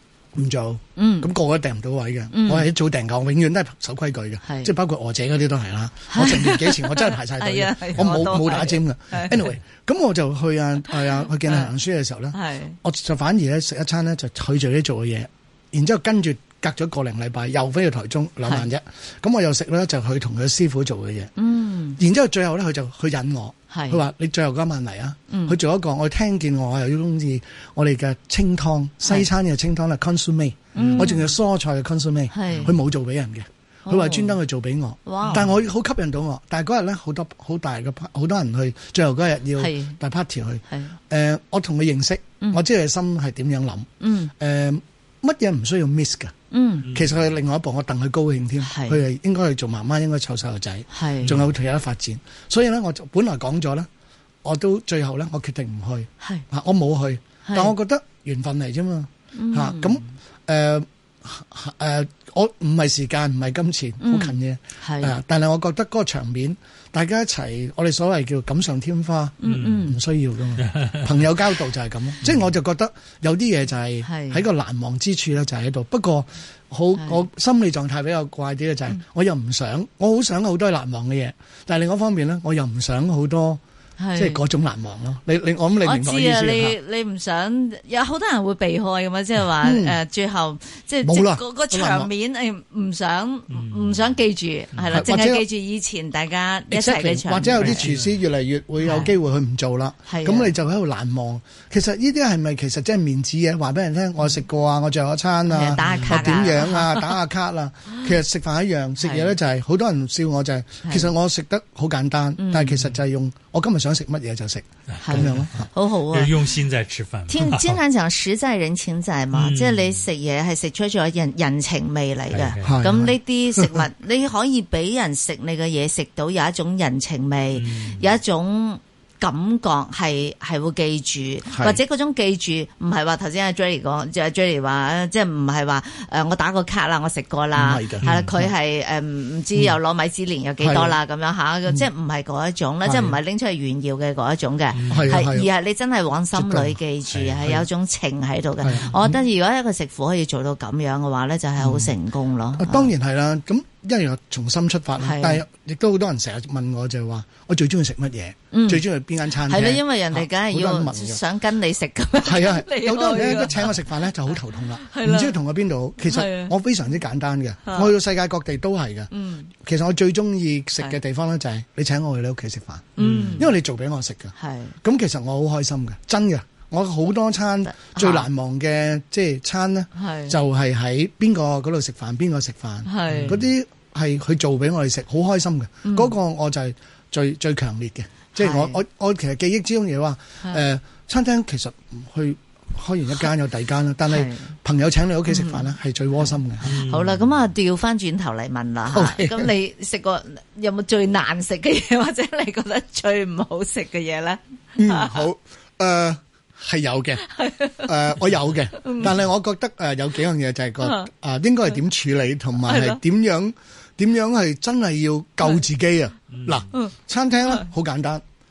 唔做。嗯咁個個都訂唔到位嘅，嗯我係一早訂購，永遠都係守規係矩嘅，即係包括我姐嗰啲都係啦。我成年幾前我真係排晒隊係啊嘅係啊，我冇我都係冇打尖嘅。anyway，咁我就去啊 係啊去見阿行書嘅時候咧，係啊我就反而咧食一餐咧就去做啲做嘅嘢，然之後跟住隔咗個零禮拜又飛去台中兩萬啫，咁我又食咧就去同佢師傅做嘅嘢，嗯然之後最後咧佢就去引我。係嗯佢話：你最後嗰一晚嚟啊！佢做一個，我聽見我啊又要中意我哋嘅清湯西餐嘅清湯啦，consomme，我嗯仲有蔬菜嘅 consomme，係哦佢冇做俾人嘅，佢話專登去做俾嗯哇我，但係我好吸引到我。但係嗰日咧好多好大嘅 part- 好多人去，最後嗰日要係嗯大 party 去。係誒，我同佢認識，我知佢心係點樣諗。嗯誒，乜嘢唔需要 miss 㗎？嗯其實佢另外一步，我戥佢高興添。係嗯佢係應該去做媽媽，應該湊細路仔。係仲有其他發展。所以咧，我就本來講咗咧，我都最後咧，我決定唔去係啊，我冇去，係嗯但我覺得緣分嚟啫嘛嚇。咁誒誒，我唔係時間，唔係金錢，好近嘅。嗯係啊但係我覺得嗰個場面，大家一齊，我哋所謂叫錦上添花，嗯唔需要噶嘛。 朋友交道就係咁咯，即係我就覺得有啲嘢就係係喺個難忘之處咧，就係喺度。不過好，係嗯我心理狀態比較怪啲咧，就係我又唔想，我好想好多難忘嘅嘢，但係另一方面咧，我又唔想好多係嗯即係嗰種難忘咯。你你我諗你我明白知我意啊，思你嚇你唔想有好多人會避開㗎嘛，即係話誒，最後即係嗯冇即係啦個個冇啦場面誒唔想唔想記住係啦，嗯係淨或者係記住以前大家一齊嘅 Exactly，場面，或者有啲廚師越嚟越會有機會佢唔做啦，係啊咁你就喺度難忘。其實呢啲係咪其實即係面子嘢？話俾人聽，我食過啊，我最後一嗯餐係啊啊，打下卡我點 樣啊，打下卡啦。其實食飯一嗯樣，食嘢咧就係好多人笑我就係，其實我食得好簡單，但係其實就係用我今日想食乜嘢就食咁樣嗯咯。嚇好好啊要。用心在吃饭。 天經常講實在人情在嘛，嗯即係你食嘢係食出咗人人情味嚟嘅係。係咁係呢啲食物， 你可以俾人食你嘅嘢，食到有一種人情味，嗯有一種感覺係係會記住，係或者嗰種記住唔係話頭先阿 Jerry 講，即係 Jerry 話，即係唔係話誒我打過卡啦，我食過啦，唔係㗎嗯係啦，佢係誒唔唔知又攞米芝蓮有幾多啦咁樣嚇，即係唔係嗰一種啦，嗯係即係唔係拎出去炫耀嘅嗰一種嘅。係啊係係啊而係你真係往心裏記住，係係有種情喺度嘅啊係。啊嗯我覺得如果一個食府可以做到咁樣嘅話咧，就係好成功咯。啊，當然係啦。咁因為我從心出發啦係，但係亦都好多人成日問我就係話，我最中意食乜嘢？嗯最中意邊間餐廳？係咯，因為人哋梗係啊好多人要問嘅想跟你食咁樣。係啊，係你有好多人去㗎咧一請我食飯咧就好頭痛啦，係唔啦知同我邊度好。其係啊實我非常之簡單嘅，啊我去到世界各地都係嘅。嗯其實我最中意食係嘅地方咧就係你請我去你屋企食飯，嗯，因為你做俾我食㗎。係咁其實我好開心嘅，真嘅。我好多餐最難忘嘅即係餐咧，係就係喺邊個嗰度食飯，邊個食飯，係嗰啲係佢做俾我哋食，好開心嘅。嗰個我就係最最強烈嘅，即嗯係我係我我其實記憶之中嘢話，誒餐廳其實去開完一間有第二間啦，但係嗯係朋友請你屋企食飯咧係最窩心嘅。好啦，咁啊調翻轉頭嚟問 啦嚇 OK 咁你食過有冇最難食嘅嘢， 或者你覺得最唔好食嘅嘢咧？嗯，好，誒、係有嘅，誒、我有嘅，但係我覺得誒、有幾樣嘢就係個啊啊、應該係點處理，同埋係係咯點樣點樣係真係要救自己啊！嗱、餐廳咧好簡單，